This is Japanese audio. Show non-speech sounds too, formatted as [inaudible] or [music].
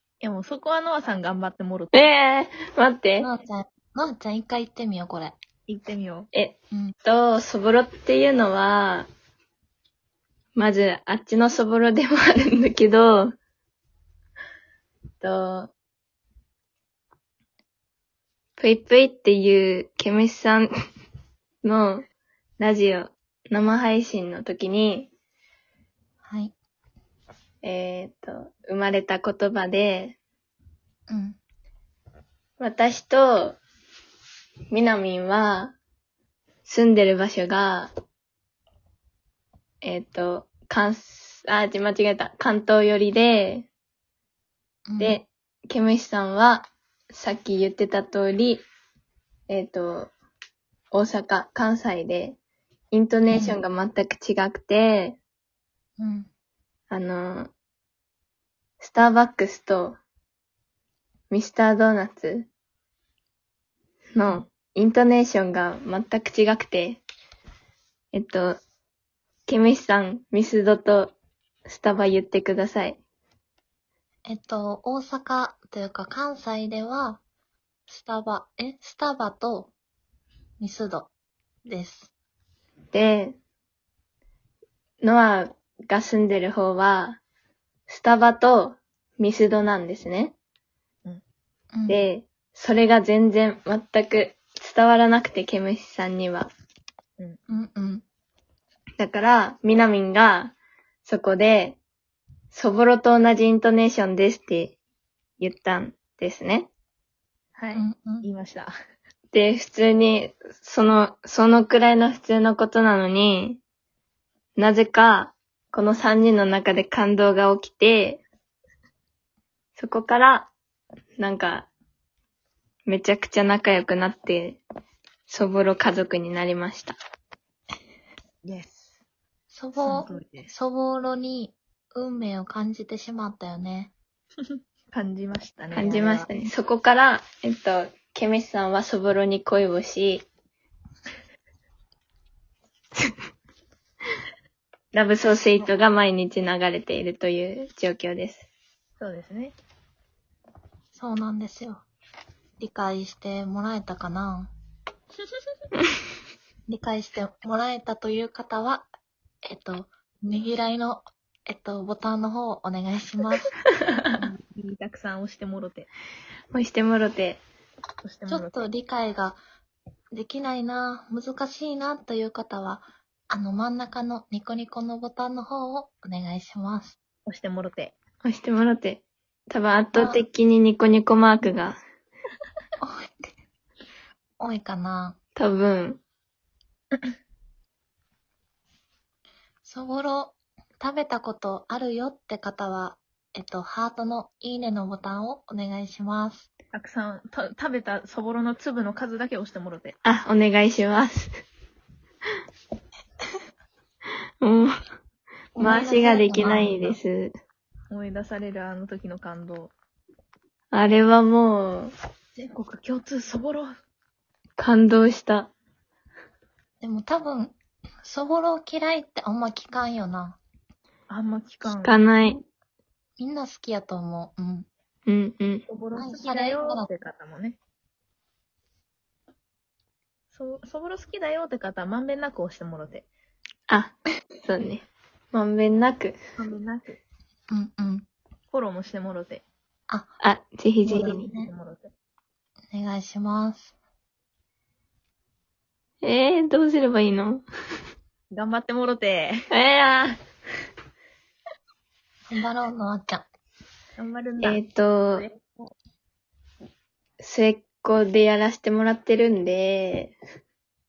いやもうそこはノアさん頑張ってもろえて、えー、待って。のあちゃん、のあちゃん一回行ってみよう、これ。行ってみよえ、うん。えっと、そぼろっていうのは、まず、あっちのそぼろでもあるんだけど、えっと、ぷいぷいっていう、ケムシさんのラジオ、生配信の時に、はい。えーっと、生まれた言葉で、うん。私と、みなみんは、住んでる場所が、えっ、と、関す、あ、ち間違えた。関東寄りで、うん、で、ケムシさんは、さっき言ってた通り、えっ、と、大阪、関西で、イントネーションが全く違くて、うん。あの、スターバックスとミスタードーナツのイントネーションが全く違くて、えっと、ケミシさん、ミスドとスタバ言ってください。えっと、大阪というか関西では、スタバ、え、スタバとミスドです。で、ノアが住んでる方は、スタバとミスドなんですね。うん、で、それが全然全く伝わらなくて、ケムシさんには。うんうん。だから、みなみんが、そこで、そぼろと同じイントネーションですって言ったんですね。はうい。んうん言いました。で、普通に、その、そのくらいの普通のことなのに、なぜか、この3人の中で感動が起きて、そこから、なんか、めちゃくちゃ仲良くなって、そぼろ家族になりました。イエス。祖その母、通りです。祖母ろに運命を感じてしまったよね。感じましたね。感じましたね。そこから、えっと、ケミスさんはそぼろに恋をし、 [laughs] ラブソースイートが毎日流れているという状況です。あれは。そうですね。そうなんですよ。理解してもらえたかな理解してもらえたという方は、えっと、ねぎらいの、えっと、ボタンの方をお願いします。たくさん押してもろて。押してもろて、押してちもょろ。ってと理解ができないな、難しいなという方は、あの真ん中のニコニコのボタンの方をお願いします。押してもろて。押してもろて。多分圧倒的にニコニコマークが、多い多いかな。多分、そぼろ食べたことあるよって方は、えっと、ハートのいいねのボタンをお願いします。。たくさん、た食べたそぼろの粒の数だけ押してもろて。あ、お願いし [laughs] ます。もう、回しができないですす。思い出されるあの時の感動。あれはもう、全国共通そぼろ。感動した。でも多分、そぼろ嫌いってあんま聞かんよな。あんま聞かん。聞かない。みんな好きやと思う。うん。うんうん。そぼろ好きだよって方もね。そ、そぼろ好きだよって方はまんべんなく押してもろて。あ、そうね。まんべんなく。まんべんなく。うんうん。フォローもしてもろて。あ、ぜひぜぜひひに。してもろて。お願いします。えー、どうすればいいの頑張ってもろて。えー、頑張ろうのあっちゃん。頑張るんだ。えっ、と、末っ子でやらせてもらってるんで、